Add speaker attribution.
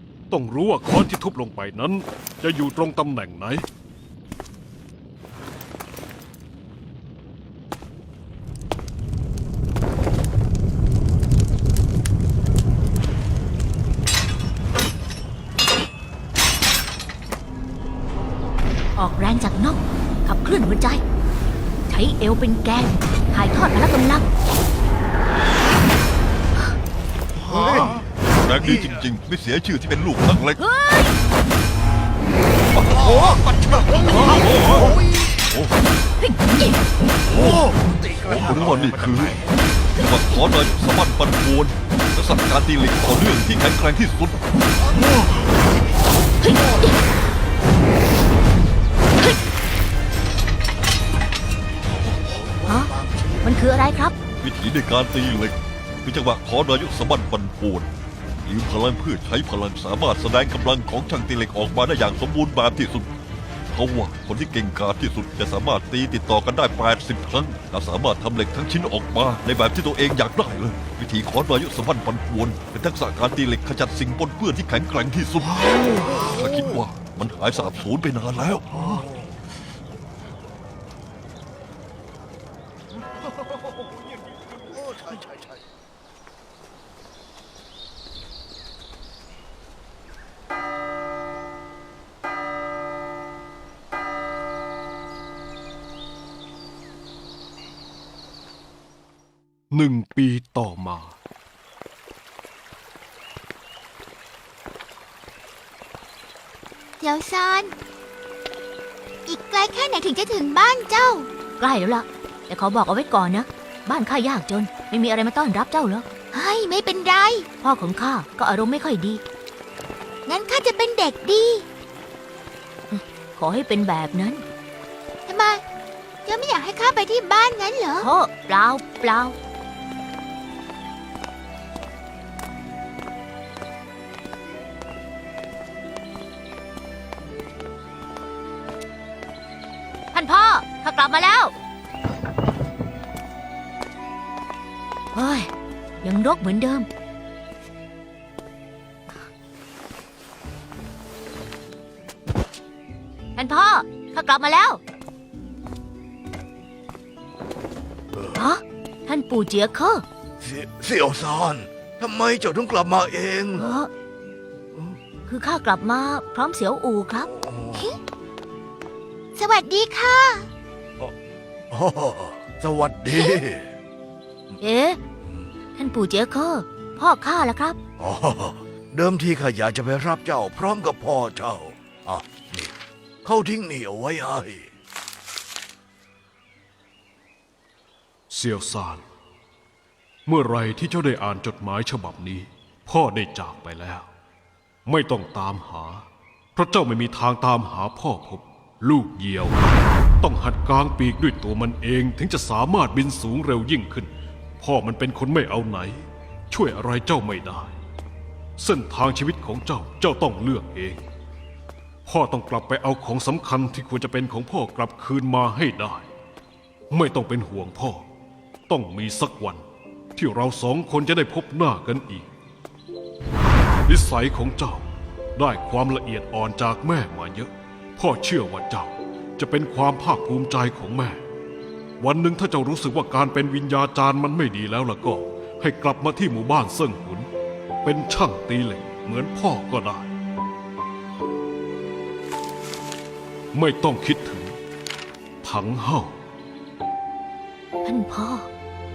Speaker 1: ต้องรู้ว่าค้อนที่ทุบลงไปนั้น จะอยู่ตรงตำแหน่งไหน
Speaker 2: ออกแรงจากนองขับเคลื่อนหัวใจ ใช้เอวเป็นแกนถ่ายทอดพละกำลัง
Speaker 3: ดีจริงๆ ไม่เสียชื่อที่เป็นลูกหนังเล็กผมว่านี่คือว่าขอหน่อยสะบันปันปวนและสัตว์การตีเหล็กต่อเนื่องที่แข็งแกร่งที่สุด
Speaker 2: ฮะมันคืออะไรครับ
Speaker 3: วิธีในการตีเหล็กคือจังหวะขอนายกสะบันปันปวน ยืมพลังเพื่อใช้พลังสามารถแสดงกำลังของช่างตีเหล็กออกมาได้อย่างสมบูรณ์แบบที่สุดเขาว่าคนที่เก่งกาจที่สุดจะสามารถตีติดต่อกันได้ 80 ครั้ง และสามารถทำเหล็กทั้งชิ้นออกมา ในแบบที่ตัวเองอยากได้เลย วิธีขอนายกสะบันปันปวน เป็นทักษะการตีเหล็กขจัดสิ่งปนเปื้อนที่แข็งแกร่งที่สุดข้าคิดว่ามันหายสาบสูญไปนานแล้ว
Speaker 1: หนึ่งปีต่อมา
Speaker 4: เดี๋ยวซาน อีกไกลแค่ไหนถึงจะถึงบ้านเจ้า
Speaker 2: ใกล้แล้วล่ะ แต่ขอบอกเอาไว้ก่อนนะ บ้านข้ายากจน ไม่มีอะไรมาต้อนรับเจ้าหรอก
Speaker 4: เฮ้ยไม่เป็นไร
Speaker 2: พ่อของข้าก็อารมณ์ไม่ค่อยดี
Speaker 4: งั้นข้าจะเป็นเด็กดี
Speaker 2: ขอให้เป็นแบบนั้น
Speaker 4: ทำไมเจ้าไม่อยากให้ข้าไปที่บ้านงั้นเหรอ
Speaker 2: โอ้เปล่าเปล่าากลับมาแล้วเฮ้ยยังรกเหมือนเดิม ท่านพ่อข้ากลับมาแล้วฮะท่านปู่เจียเคอร์
Speaker 5: เสี่ยวซานทำไมเจ้าถึงกลับมาเอง
Speaker 2: เออคือข้ากลับมาพร้อมเสียวอูครับ
Speaker 4: สวัสดีค่ะ
Speaker 5: โอ้สวัสดี
Speaker 2: เอ๊ะ ท่านปู่เจียเคอร์พ่อข้าแล้วครับ
Speaker 5: อ๋อ เดิมทีข้าอยากจะไปรับเจ้าพร้อมกับพ่อเจ้าอะนี่เขาทิ้งเหนียวไว้ให้
Speaker 1: เซียวซาน เมื่อไหรที่เจ้าได้อ่านจดหมายฉบับนี้ พ่อได้จากไปแล้ว ไม่ต้องตามหา เพราะเจ้าไม่มีทางตามหาพ่อพบ ลูกเหยี่ยว ต้องหัดกลางปีกด้วยตัวมันเองถึงจะสามารถบินสูงเร็วยิ่งขึ้น พ่อมันเป็นคนไม่เอาไหน ช่วยอะไรเจ้าไม่ได้ เส้นทางชีวิตของเจ้าเจ้าต้องเลือกเอง พ่อต้องกลับไปเอาของสำคัญที่ควรจะเป็นของพ่อกลับคืนมาให้ได้ ไม่ต้องเป็นห่วงพ่อ ต้องมีสักวัน ที่เราสองคนจะได้พบหน้ากันอีก นิสัยของเจ้าได้ความละเอียดอ่อนจากแม่มาเยอะ พ่อเชื่อว่าเจ้าจะเป็นความภาคภูมิใจของแม่ วันหนึ่งถ้าเจ้ารู้สึกว่าการเป็นวิญญาจารย์มันไม่ดีแล้วล่ะก็ ให้กลับมาที่หมู่บ้านเซิ่งหุน เป็นช่างตีเหล็กเหมือนพ่อก็ได้ ไม่ต้องคิดถึง ถังเห่า
Speaker 2: ท่านพ่อ